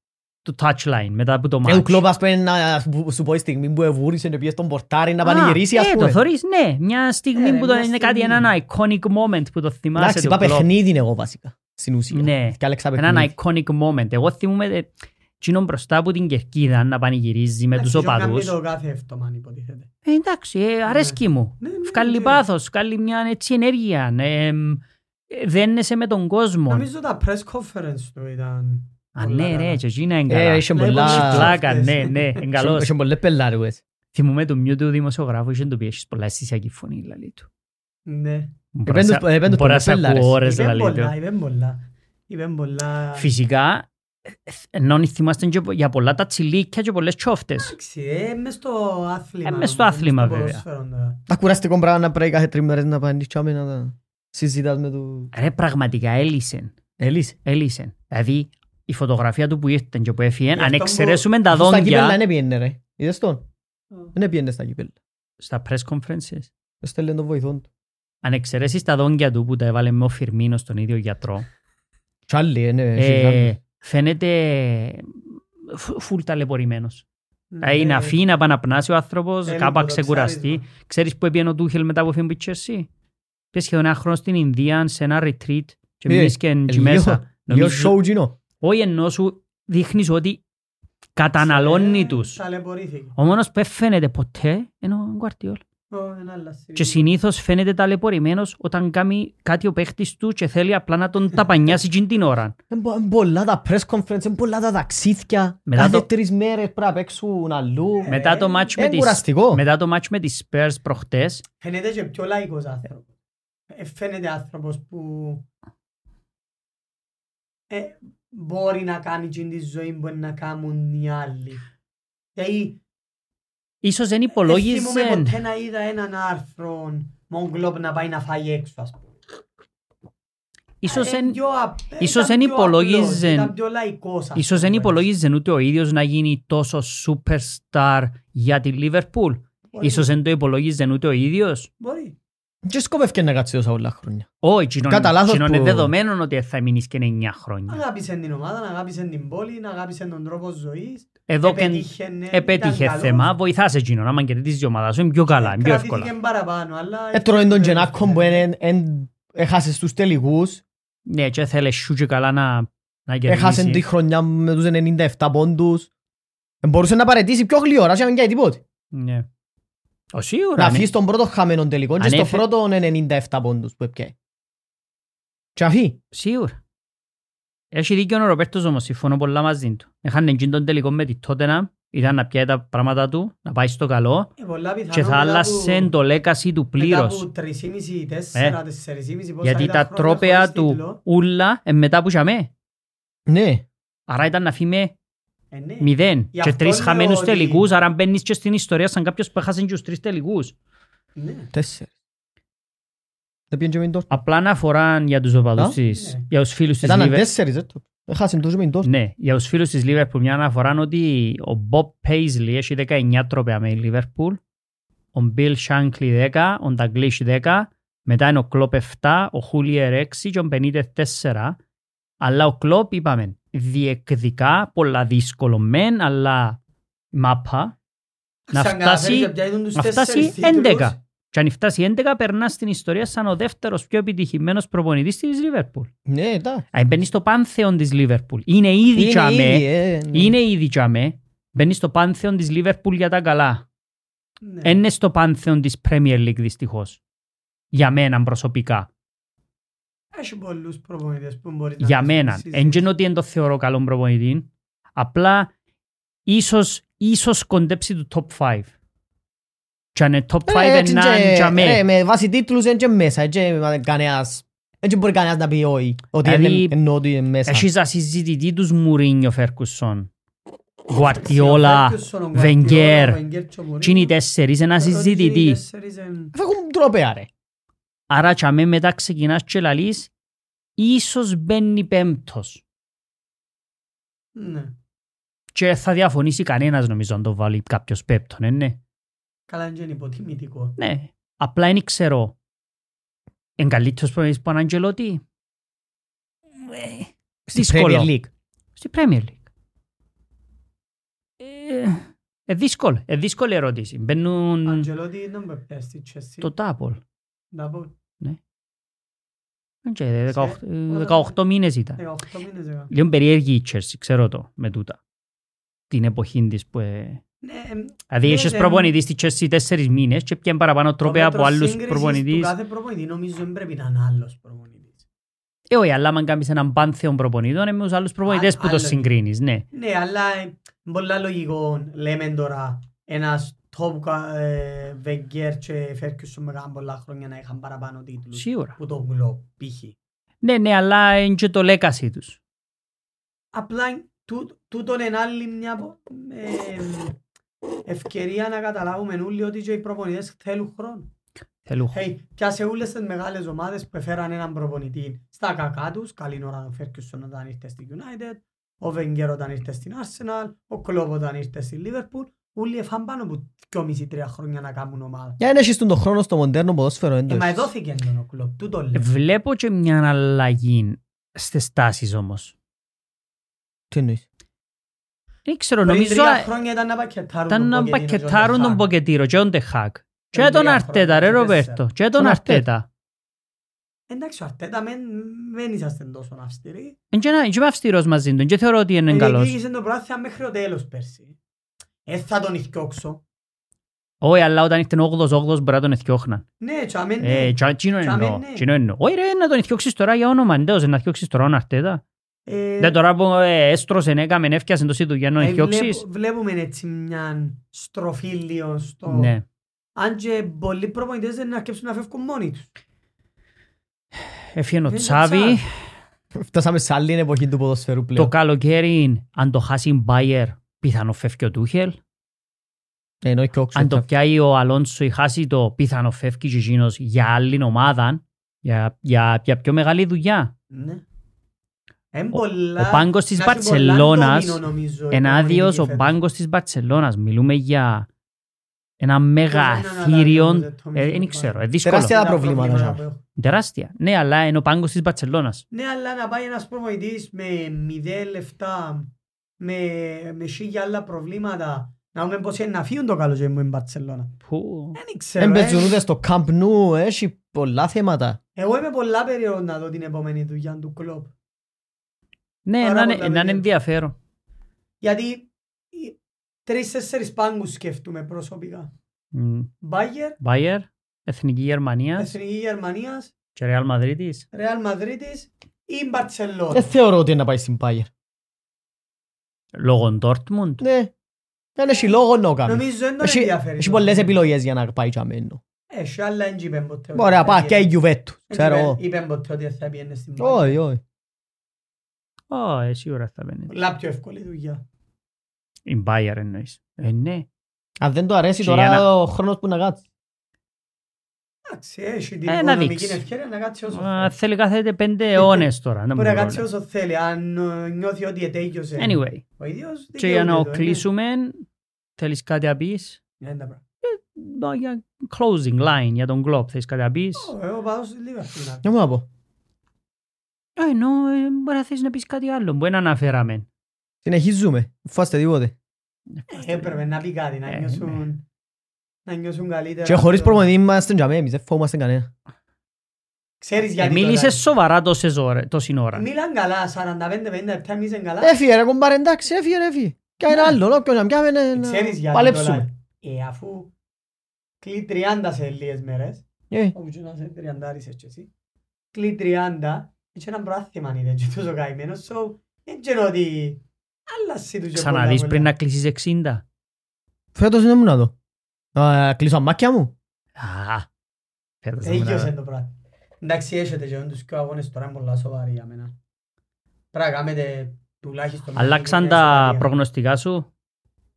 του touchline μετά από το Ε, ο μάτς. κλόπ ας πούμε να σου- σου πω η στιγμή που εβούρισε και πήγε στον πορτάρι να Α, πανηγυρίσει ε, ας το πούμε. θωρείς, ναι. Μια στιγμή Ε, ρε, που το, μια είναι κάτι, στιγμή. ένα iconic moment που το θυμάσαι. Εντάξει, του είπα Klopp. παιχνίδι είναι εγώ βασικά. Στην ουσία. Ναι. Και άλλαξα Έναν παιχνίδι. iconic moment. Εγώ θυμούμαι ε, εκείνον μπροστά από την κερκίδα να πανηγυρίζει με τους Εντάξει, και οπαδούς. κάνει το κάθε εύτομαν, υποτίθεται. Ε, εντάξει, ε, αρέσκει μου. Ναι, ναι, Βγάλει και- πάθος, βγάλει μια έτσι ενέργεια. ε, εμ, ε, Δένεσαι με τον κόσμο. Νομίζω τα press conference του ήταν Α, Πολλά ναι, καλά. ρε, και εκείνα είναι Ε, καλά. είχε Ναι, πολλά- είπαμε στους Πλάκα, ψεύτες. ναι, ναι, είναι καλός. Είχε πολλές πελάρουες. Θυμούμε του μιού του δημοσιογράφου, είχε το πει, έχεις πολλά αισθησιακή φωνή, λαλεί του. Ναι. Ε, Μπορώ να σε- Επέντους- επέντους μπορώ να σε πολλαπέλαρες. ακούω ώρες, Είπεν λαλεί πολλά, του. είπεν πολλά. Είπεν πολλά. Φυσικά, ε, ενώ θυμάστε και για πολλά τα τσιλίκια και πολλές τσόφτες. Εντάξει, ε, μες στο άθλημα. Ε, μες νομίζω, στο άθλημα, μες στο βέβαια. ποδόσφαιρο τώρα. Τα κουραστικό πράγμα να πρέπει κάθε τρίμερες να πάνε τσάμε να τα συζητάς με του... Ρε, πραγματικά έλυσεν. Ελίς. Έλυσεν. Δηλαδή, η φωτογραφία του που ήρθε και που έφυγε, αν αυτό που- εξαιρέσουμε τα Στα ναι. κύπελλα δόντια δεν πιένε ρε. Είδες τον. Δεν πιένε στα κύπελλα. στα press conferences, Έστελνε τον βοηθόν του. αν εξαιρέσεις τα δόντια του που τα έβαλε με ο Φιρμίνο στον ίδιο γιατρό, Τσάλι, ε, ναι. ε, φαίνεται φου- φουλ ταλαιπωρημένος. Ε, Είναι Ναι. αφή να πάει να πνάσει ο Ε, άνθρωπος, Θέλει κάπου να ξεκουραστεί. ποδοξάρισμα. Ξέρεις που έπιανε ο Τούχελ μετά που έφυγε από τη Chelsea? Πήγε σχεδόν ένα χρόνο στην Ινδία σε ένα retreat και Ε, μείνεις και εκεί λίγο- μέσα. Λίγο Νομίζω- show γινό. Όχι ενώ σου δείχνεις ότι καταναλώνει Ε, τους. Ταλαιπωρήθηκε. Ο μόνος που δεν φαίνεται ποτέ είναι ο Γκουαρτιόλ. Ω, ένα άλλο σύνδεσμο. Και συνήθως φαίνεται ταλαιπωρημένος όταν κάνει κάτι ο παίχτης του και θέλει απλά να τον ταπανιάσει εκείνη την ώρα. Εν πο- εν Πολλά τα press conference, εν πολλά τα ταξίδια. Μετά Κάθε το- τρεις μέρες πρέπει να παίξουν αλλού. Μετά το match με Ε, τις- κουραστικό. μετά το match με τις Spurs προχτές, Φαίνεται και πιο λαϊκός άνθρωπος. Ε, Φαίνεται άνθρωπος που ε, μπορεί να κάνει την τη ζωή που μπορεί να κάνουν οι άλλοι. Δηλαδή, ίσως δεν δεν θυμούμαι υπολόγιζε. ποτέ να είδα έναν άρθρο Μον Κλόπ να πάει να φάει έξω, ας πούμε. Ίσως Ε, εν- πιο απ- ίσως ήταν εν πιο απλός, υπολόγιζε- Ήταν πιο λαϊκός. ας Ίσως δεν πούμε. υπολόγιζε ούτε ο ίδιος να γίνει τόσο superstar για τη Liverpool. Μπορεί. Ίσως δεν το υπολόγιζε ούτε ο ίδιος. Μπορεί. Και σκόπευκε να κάτσει τόσα πολλά χρόνια. Όχι, εκείνον Κατά λάθος εκείνον που- είναι δεδομένο ότι θα μείνεις και 9 χρόνια. Αγάπησε την ομάδα, αγάπησε την πόλη, αγάπησε τον τρόπο ζωής. ε, Εδώ και Επέτυχε, Ε, επέτυχε θέμα, βοηθάς εκείνον. Άμα κερδίσεις η ομάδα σου είναι πιο καλά, είναι πιο εύκολα. Ε, Κρατήθηκε παραπάνω, αλλά... Έτρωε τον Γενάκο που εν- εν- έχασε στους τελικούς. Ναι, και θέλε σου και καλά να, να Έχασε τη κερδίσεις. χρονιά με τους 97 πόντους. Ε, Μπορούσε να παρετήσει πιο γλυόρα και να μην κάνει τίποτε. Ναι. Ο Να σίγουρα. ναι. αφήσει τον πρώτο χαμένο τελικό και Αν στο έφε- πρώτο 97 πόντους που έπιαει. Και αφή. Σίγουρα. Έχει δίκιο ο Ροπέρτος όμως, συμφωνώ πολλά μαζί του. Έχανε εκείνον τον τελικό με τη Tottenham, ήταν να πιάει τα πράγματα του, να πάει στο καλό Ε, πολλά πιθανό και θα μετά άλλασε που- το λέκαση του Μετά πλήρως. Ε, από 3,5, 4, 4,5 πόσα Γιατί ήταν τα χρόνια τρόπαια χωρίς του τίτλο. ούλα ε, μετά που είχαμε. Ναι. Άρα ήταν να φύγει με Ε, ναι. μηδέν Γι' και αυτό τρεις λέω χαμένους ότι- τελικούς. Άρα μπαίνεις και στην ιστορία σαν κάποιος που έχασε και τους τρεις τελικούς. Ναι. Τέσσερις. Δεν πήγαινε και με την Dortmund. Απλά να αφορά για τους οπαδούς Α, της, ναι. για τους φίλους της Ήταν Liverpool. τέσσερις, δεν το. Έχασε τους και με την Dortmund. Ναι, για τους φίλους της Liverpool μια αναφορά είναι ότι ο Bob Paisley έχει 19 τρόπια με η Liverpool, ο Bill Shankly 10, ο Dalglish 10, μετά είναι ο Klopp 7, ο Hulier 6 και ο Benitez 4. Αλλά ο Klopp είπαμε διεκδικά, πολλά δύσκολο μεν, αλλά μάπα. Να Σαν καταφέρει φτάσει- και πιάνει τους να τέσσερις φτάσει τίτλους. 11. Και αν φτάσει 11 περνά στην ιστορία σαν ο δεύτερος πιο επιτυχημένος προπονητής της Liverpool. Ναι, εντάξει. Αν μπαίνει στο πάνθεον της Liverpool, είναι ήδη τσάμε. ήδη, ε, ναι. Είναι ήδη τζαμέ. Μπαίνει στο πάνθεον της Liverpool για τα καλά. Ναι. Δεν Είναι στο πάνθεον της Premier League δυστυχώς. Για μένα προσωπικά. Έχει πολλούς προπονητές που μπορείς να για τους μένα. συζητήσεις. Εν και ότι δεν το θεωρώ καλό προπονητή. Απλά ίσως, ίσως κοντέψει του top 5. Και αν είναι top 5 Ε, έτσι έναν και- ε, ρε, τζαμέ. με βάση τίτλους είναι και μέσα. έτσι, μα, κανένας- Έτσι μπορεί κανένας να πει όχι. Ότι Δηλαδή, είναι- εννοώ ότι είναι μέσα. Έχεις ασυζητητή τους Μουρίνιο Φέρκουσον. Ο Γουαρτιόλα. Φέρκιουσον, ο Βενγκέρ, Guardiola, ο Βενγκέρ και ο Μουρίνιο. Τι είναι οι τέσσερις, ένα Θεωρώ ότι οι συζητητή. τέσσερις εν- Φεύγουν τρόπαια, ρε. Άρα τσαμέ μετά ξεκινάς και λαλείς ίσως μπαίνει πέμπτος. Ναι. Και θα διαφωνήσει κανένας νομίζω αν το βάλει κάποιος πέμπτον, ε, ναι. Καλά είναι και είναι υποτιμητικό. Ναι. Απλά είναι ξέρω. Εν καλύτερος προπονητής που ο Αγγελότη. Ε, Στη Δύσκολο. Premier League. Στη Premier League. Ε, ε, δύσκολο. Ε, δύσκολη ερώτηση. Μπαίνουν Αντζελότη δεν μπορεί να πιάσει τη Chelsea. το τάπολ. Να πω, Δεν ξέρω, 18, όλα τα- 18 μήνες ήταν. 18 μήνες έκανα. Λίγο περίεργη η Chelsea, ξέρω το, με τούτα. Την εποχή της που... ε, Ναι, εμ, Δηλαδή Ναι, έχεις δεν- προπονητή στη Chelsea τέσσερις μήνες και πιέν παραπάνω τρόπια μέτρο από άλλους σύγκρισης του προπονητής. κάθε προπονητή νομίζω δεν πρέπει να είναι άλλος προπονητής. Ε, όχι, αλλά αν κάνεις έναν πάνθεο προπονητών, είναι με τους άλλους προπονητές Α- που το άλλο. συγκρίνεις, ναι. Ναι, αλλά ε, πολλά λογικό λέμε τώρα ένας top ε, Wenger και Ferguson μετά από πολλά χρόνια να είχαν παραπάνω τίτλους Σίγουρα. που το Klopp π.χ. Ναι, ναι, αλλά είναι και το λέκασι τους. Απλά τού- τούτον είναι άλλη μια πο- ε, ευκαιρία να καταλάβουμε όλοι ότι και οι προπονητές θέλουν χρόνο. Θέλω Hey, πιάσε όλες τις μεγάλες ομάδες που έφεραν έναν προπονητή στα κακά τους. Καλή ώρα ο Φέρκιουσον όταν ήρθε στην United, ο Βενγκέρ όταν ήρθε στην Arsenal, ο Κλόπ όταν ήρθε στην Liverpool. Όλοι έφαν πάνω από 2,5-3 χρόνια να κάνουν ομάδα. Για να έχεις τον χρόνο στο μοντέρνο ποδόσφαιρο. εν το Ε, μα έχεις. εδώθηκε τον ο Κλόπ, τούτο Ε, λέω. Βλέπω και μια αλλαγή στις τάσεις όμως. Τι εννοείς. Δεν ξέρω, Πριν νομίζω τρία α, χρόνια ήταν να πακετάρουν ήταν να τον Pochettino και πακετάρουν τον Χακ. Ποκετήρο και τον Τεχάκ. Και Πριν τον τρία Αρτέτα, χρόνια, ρε και Ροβέρτο. τέσσερα. Και τον Τον Αρτέτα. Αρτέτα. Εντάξει, ο Αρτέτα μεν δεν είσαστε τόσο αυστηροί. Είναι και αυστηρός μαζί του και θεωρώ ότι Ε, είναι καλός. Διεκδίκησε το πράθυα μέχρι ο τέλος πέρσι. Ε, θα τον ηθιώξω. Όχι, αλλά όταν ήρθε 8ος, 8ος μπορεί να τον εθιώχναν. Ναι, τσάμεν, Ε, ναι. τσα- τσίνο Τσάμε, εννοώ, ναι. τσίνο εννοώ. Όχι ρε, να τον εθιώξεις τώρα για όνομα εντός, να εθιώξεις τώρα τον Αρτέτα. Ε, Δεν τώρα που ε, έστρωσεν, έκαμε, έφτιασεν το σύντου για να τον Ε, εθιώξεις. βλέπω- Βλέπουμε έτσι μια στροφή λίγο στο... Ναι. Αν και πολλοί προπονητές δεν αρκέψουν να φεύγουν μόνοι τους. Έφυγε ο Έφυγε ο Τσάβη. Τσάβη. Φτάσαμε σε άλλη εποχή του ποδοσφαίρου Το πλέον. καλοκαίρι, αν το χάσει η Bayer, πιθανό φεύγει ο Τούχελ. Ε, Ενώ και ο Όξο Αν το ήταν- πιάει ο Αλόνσο ή χάσει το, πιθανό φεύγει και εκείνος για άλλη ομάδα, για, για, για πιο μεγάλη δουλειά. Ναι. Εν πολλά... ο πάγκος της να έχει πολλά Μπαρτσελώνας ντόμινο, νομίζω, η Εν άδειος προπονητική ο φέτος. πάγκος της Μπαρτσελώνας. Μιλούμε για ένα Πώς μεγαθύριον... είναι να Ε, αναλάβει Δεν ο ξέρω, Πάγκος. ε, δύσκολο. Τεράστια- Τα τα προβλήματα, προβλήματα Ζάβη. που έχω. Τεράστια. Ναι, αλλά είναι ο πάγκος της Μπαρτσελώνας. Ναι, αλλά να πάει ένας προπονητής με μηδέν λεφτά, με, με χίλια άλλα προβλήματα, να δούμε πώς είναι να φύγουν το καλό μου η Μπαρτσελώνα. Που... Δεν ξέρω, Δεν ε. παίζουν ούτε στο Camp Nou, έχει πολλά θέματα. Εγώ είμαι πολλά περίεργος να δω την επόμενη δουλειά του κλόπ. Ναι, Πάρα να είναι- πολλά να είναι παιδιά. ενδιαφέρον. Γιατί οι- τρεις-τέσσερις πάγκους σκεφτούμε προσωπικά. Μμ. Μπάγερ, Bayer, Εθνική Γερμανίας Εθνική Γερμανίας, και Real Madridis. Ρεάλ Μαδρίτης ή Δεν Μπαρτσελόνα. Ε, θεωρώ ότι είναι να πάει στην Bayern. Λόγω Dortmund. Ναι. Δεν έχει λόγο να το κάνει. Νομίζω δεν τον Έχει- ενδιαφέρει. Ε, Έχει τόσο. πολλές επιλογές για να πάει και αμένω. Έχει, αλλά δεν είπε ποτέ. ότι Μπορεί θα να πάει και πήγαινε. η Juventus, Δεν ξέρω είπε- εγώ. ε. Είπε ποτέ ότι θα πήγαινε στην Όχι, Μπάγερ. όχι. Ναι. Ω, ε, σίγουρα θα παίρνει. Πολλά πιο εύκολη δουλειά. Η Bayer εννοείς. Ε, ναι. Αν δεν του αρέσει Και για τώρα ο χρόνος που να κάτσει. Εντάξει, έχει την Ε, να οικονομική δείξει. ευκαιρία να κάτσει όσο Α, θέλει. Θέλει κάθεται πέντε αιώνες τώρα. να Μπορεί να μου κάτσει λέω. όσο θέλει, αν ε, νιώθει ότι ετέγιωσε. Anyway. Ο ίδιος Και για να δικαιούται το, κλείσουμε, θέλεις κάτι να πεις. είναι. Είναι τα πράγματα. Μα, Για closing line, για τον Glob, θέλεις κάτι να πεις. Ω, ε, Ο παδός της Liverpool, να- Να μου να πω. Α, Ενώ ε, μπορεί να θέλεις να πεις κάτι άλλο, μπορεί να αναφέραμε. Συνεχίζουμε. Φάστε τίποτε. Έπρεπε να πει κάτι, ναι. Ε, να νιώσουν, να νιώσουν καλύτερα. Και χωρίς προπονητή είμαστε για εμείς, δεν φοβόμαστε κανένα. Ξέρεις Ε, γιατί Μίλησες σοβαρά τόσες ώρες, τόση ώρα. Μίλαν καλά, 45-50 λεπτά μίλησαν καλά. Ε, Έφυγε ρε κομπάρε, εντάξει, έφυγε ρε, έφυγε. Κι ένα άλλο, όποιον να πιάμε ναι, Ε, να Ξέρεις γιατί παλέψουμε. τώρα. Ε, αφού κλεί 30 σε λίγες μέρες, Ε, όπου και να σε 30 είσαι κι εσύ, κλεί 30, έτσι έναν πρόθυμα αν είδε και τόσο καημένος, so, δεν ξέρω ότι άλλασε του και Ξαναδείς πριν πολλά, πολλά. να κλείσεις 60. Φέτος είναι μου να δω. Α, Κλείσω αμάκια μου. Α, φέτος θα Τέλειωσε μιλάω. το πράγμα. Εντάξει, έχετε και όντως και ο αγώνες τώρα είναι πολλά σοβαροί για μένα. Πρέπει να κάνετε τουλάχιστον... Αλλάξαν μια τα σοβαρία. προγνωστικά σου.